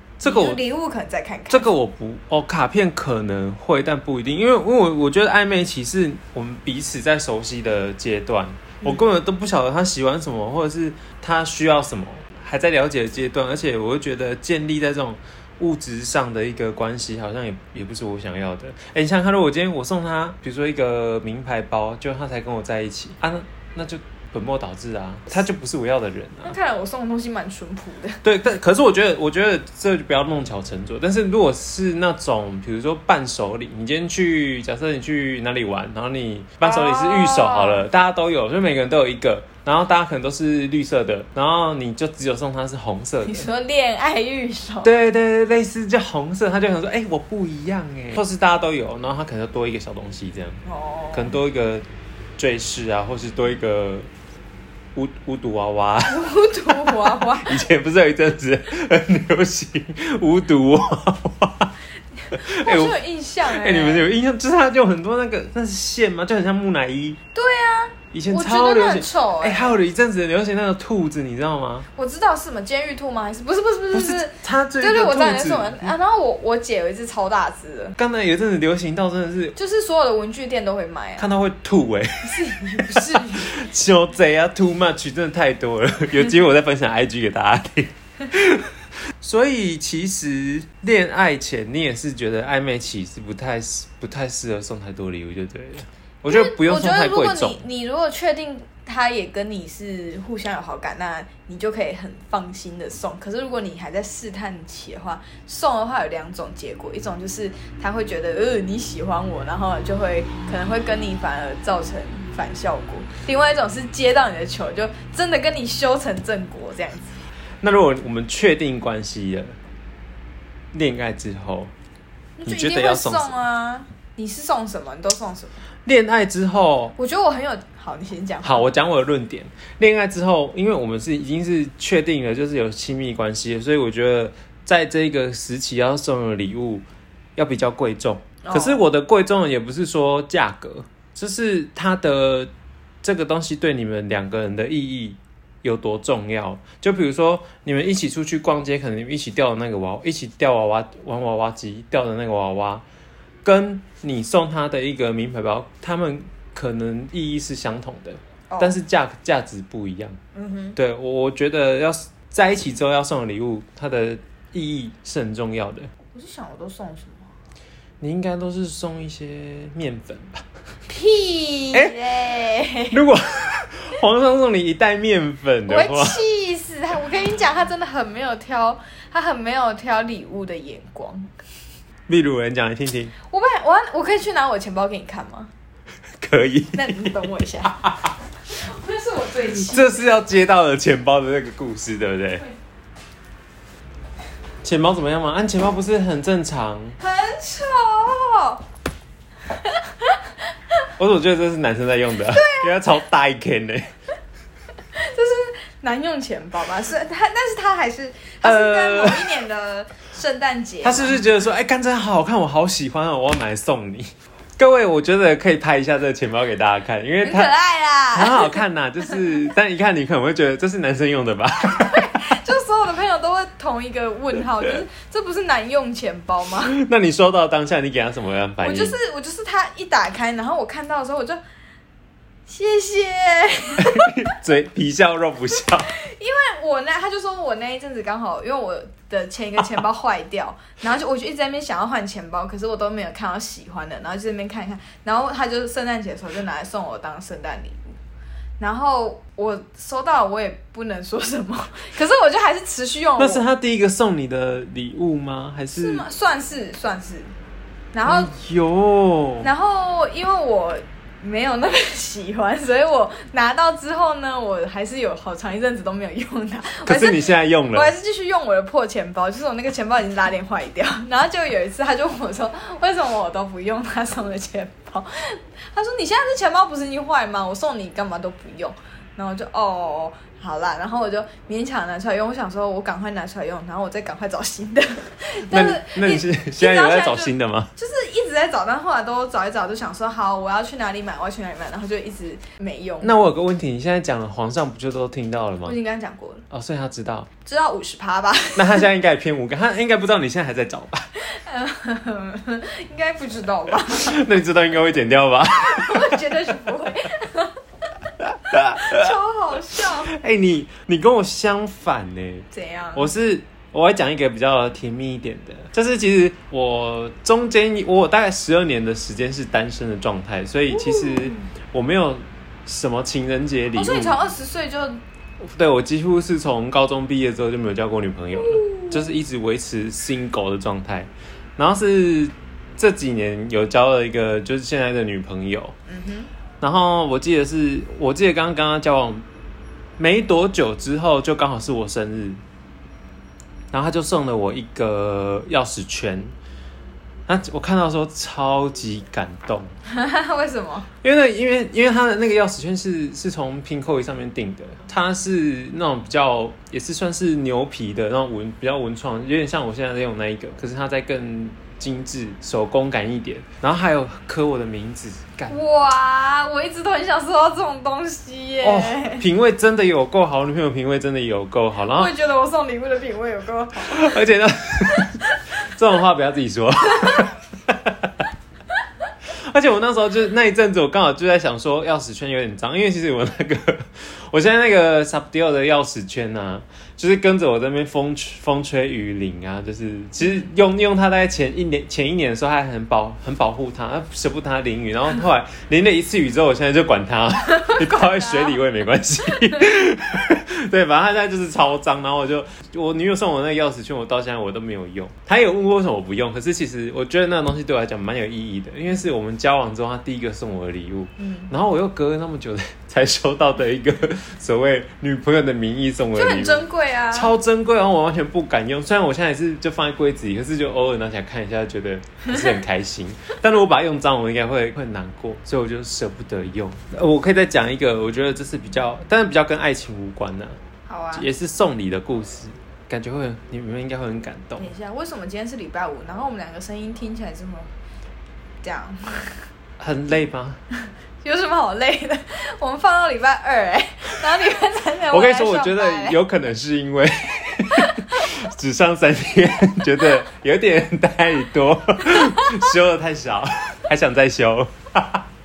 这个就我礼物可能再看看。这个我不哦，卡片可能会，但不一定，因为因为我我觉得暧昧期是我们彼此在熟悉的阶段，我根本都不晓得他喜欢什么，或者是他需要什么，还在了解的阶段，而且我会觉得建立在这种物质上的一个关系，好像也也不是我想要的。哎、你想想看，如果我今天我送他，比如说一个名牌包，就他才跟我在一起啊，那那就本末倒置啊，他就不是我要的人啊那。看来我送的东西蛮淳朴的，对，但可是我觉得，我觉得这就不要弄巧成拙。但是如果是那种，比如说伴手礼，你今天去，假设你去哪里玩，然后你伴手礼是玉手好了大家都有，就每个人都有一个，然后大家可能都是绿色的，然后你就只有送他是红色的你。说恋爱玉手，对对对，类似就红色，他就想说，哎、我不一样哎，或是大家都有，然后他可能就多一个小东西这样，哦，可能多一个坠饰啊，或是多一个巫巫毒娃娃。孤独娃娃，以前不是有一阵子很流行无毒娃娃？我 哎就我有印象哎、哎、你们有印象？就是它就有很多那个那是线吗？就很像木乃伊。对啊，以前我觉超得流那很行。丑哎、哎、还有一阵子流行那个兔子，你知道吗？我知道是什么监狱兔吗？还是不是不是不是不不是是？，它这对个对，我兔知道你在子送。人啊。然后我我姐有一只超大只的，刚才有一阵子流行到真的是就是所有的文具店都会卖啊，看到会吐哎、不是？小贼啊，too much，真的太多 了。有机会我再分享 IG 给大家听。所以其实恋爱前你也是觉得暧昧期是不太不太适合送太多礼物就对了。我觉得不用我觉送得太如果贵重你，你如果确定他也跟你是互相有好感，那你就可以很放心的送。可是如果你还在试探期的话，送的话有两种结果，一种就是他会觉得呃你喜欢我，然后就会可能会跟你反而造成反效果；另外一种是接到你的球就真的跟你修成正果这样子。那如果我们确定关系了，恋爱之后，那你就觉一得定要会送送啊！你是送什么？你都送什么？恋爱之后，我觉得我很有好，你先讲。好，我讲我的论点。恋爱之后，因为我们是已经是确定了，就是有亲密关系了，所以我觉得在这个时期要送的礼物要比较贵重。哦可是我的贵重也不是说价格，就是它的这个东西对你们两个人的意义有多重要。就比如说你们一起出去逛街，可能你们一起掉的那个娃，一起掉娃娃玩娃娃机掉的那个娃娃，跟你送他的一个名牌包，他们可能意义是相同的。哦但是价价值不一样。嗯哼，对我，我觉得要是在一起之后要送的礼物，它的意义是很重要的。我就想我都送什么。你应该都是送一些面粉 吧？屁哎嘞、如果皇上送你一袋面粉我的会话，气死他！我跟你讲，他真的很没有挑，他很没有挑礼物的眼光。秘鲁人讲来听听，我本来我要我可以去拿我的钱包给你看吗？可以。那你等我一下，那是我最 气。这是要接到了钱包的那个故事，对不对？钱包怎么样嘛？按、钱包不是很正常？很丑，我怎么觉得这是男生在用的、啊？因为它超大一根呢、难用钱包吧？是他，但是他还是他是在呃某一年的圣诞节，他是不是觉得说，哎、干真好好看，我好喜欢哦，我要买来送你。 各位，我觉得可以拍一下这个钱包给大家看，因为很可 它爱很啦？好看呐、就是但一看你可能会觉得这是男生用的吧？ 就所有的朋友都会同一个问号，就是这不是难用钱包吗？那你收到当下，你给他什么样反我应？就是我就是他一打开，然后我看到的时候我就谢谢， 嘴皮笑肉不笑，哦我那他就说我那一阵子刚好因为我的前一个钱包坏掉，然后就我就一直在那边想要换钱包，可是我都没有看到喜欢的，然后就在那边看一看，然后他就圣诞节的时候就拿来送我当圣诞礼物。然后我收到，我也不能说什么，可是我就还是持续用我。那是他第一个送你的礼物吗？还是？是吗？算是算是。然后哎呦，然后因为我没有那么喜欢，所以我拿到之后呢，我还是有好长一阵子都没有用它。我可还是是你现在用我还了，是继续用我的破钱包，就是我那个钱包已经拉链坏掉。然后就有一次，他就问我说：“为什么我都不用他送的钱包？” 他说：“你现在这钱包不是已经坏吗？我送你干嘛都不用？”然后我就哦，好啦，然后我就勉强拿出来用。我想说，我赶快拿出来用，然后我再赶快找新的。 那但你是那你一是一现在有拿在起来找就新的吗？就是一直在找，但后来都找一找，就想说好，我要去哪里买，我要去哪里买，然后就一直没用。那我有个问题，你现在讲了，皇上不就都听到了吗我已？经跟他讲过了，哦，所以他知道，知道五十趴吧？ 那他现在应该也偏无感，他应该不知道你现在还在找吧？应该不知道吧？ 那你知道应该会剪掉 吧？我觉得是 不会，超好笑。哎、你你跟我相反呢、怎样？我是我来讲一个比较甜蜜一点的，就是其实我中间我有大概十二年的时间是单身的状态，所以其实我没有什么情人节礼哦，物所以你从二十岁就 对我几乎是从高中毕业之后就没有交过女朋友嗯了，就是一直维持 single 的状态。然后是这几年有交了一个就是现在的女朋友，嗯哼，然后我记得是我记得刚刚跟她交往没多久之后，就刚好是我生日，然后她就送了我一个钥匙圈，那我看到的时候超级感动。为什么？因为那因为因为它的那个钥匙圈是是从 Pinkoi 上面订的，它是那种比较也是算是牛皮的那种文比较文创，有点像我现在在用那一个，可是它再更精致、手工感一点，然后还有刻我的名字，感哇，我一直都很想收到这种东西耶。哦，品味真的有够好，女朋友品味真的有够好，然后我也觉得我送礼物的品味有够好，而且呢， 这种话不要自己说。而且我那时候就那一阵子，我刚好就在想说，钥匙圈有点脏，因为其实我那个我现在那个 Subdio 的钥匙圈啊，就是跟着我这边风吹风吹雨淋啊，就是其实用用它大概前一年前一年的时候还很保很保护它，啊舍不得它淋雨，然后后来淋了一次雨之后，我现在就管它， 你泡在水里我也没关系。 对，反正他现在就是超脏，然后我就我女友送我那个钥匙圈，我到现在我都没有用。她有问过为什么我不用，可是其实我觉得那个东西对我来讲蛮有意义的，因为是我们交往之后她第一个送我的礼物，嗯，然后我又隔了那么久的 才收到的一个 所谓女朋友的名义送我的就礼很物。珍贵啊。超珍贵，然后我完全不敢用。虽然我现在也是就放在柜子里，可是就偶尔拿起来看一下，觉得还是很开 心。但如果把它用脏，我应该会会很难过，所以我就舍不得用。呃我可以再讲一个，我觉得这是比较，但是比较跟爱情无关的、好啊。也是送礼的故事，感觉会你们应该会很感动等。一下，为什么今天是礼拜五？然后我们两个声音听起来这么这样， 很累吗？有什么好累的？我们放到礼拜二哎、 然后礼拜三才我跟你说，来我上觉班得欸有可能是因为只上三天，觉得有点太 多，休的太少，还想再休。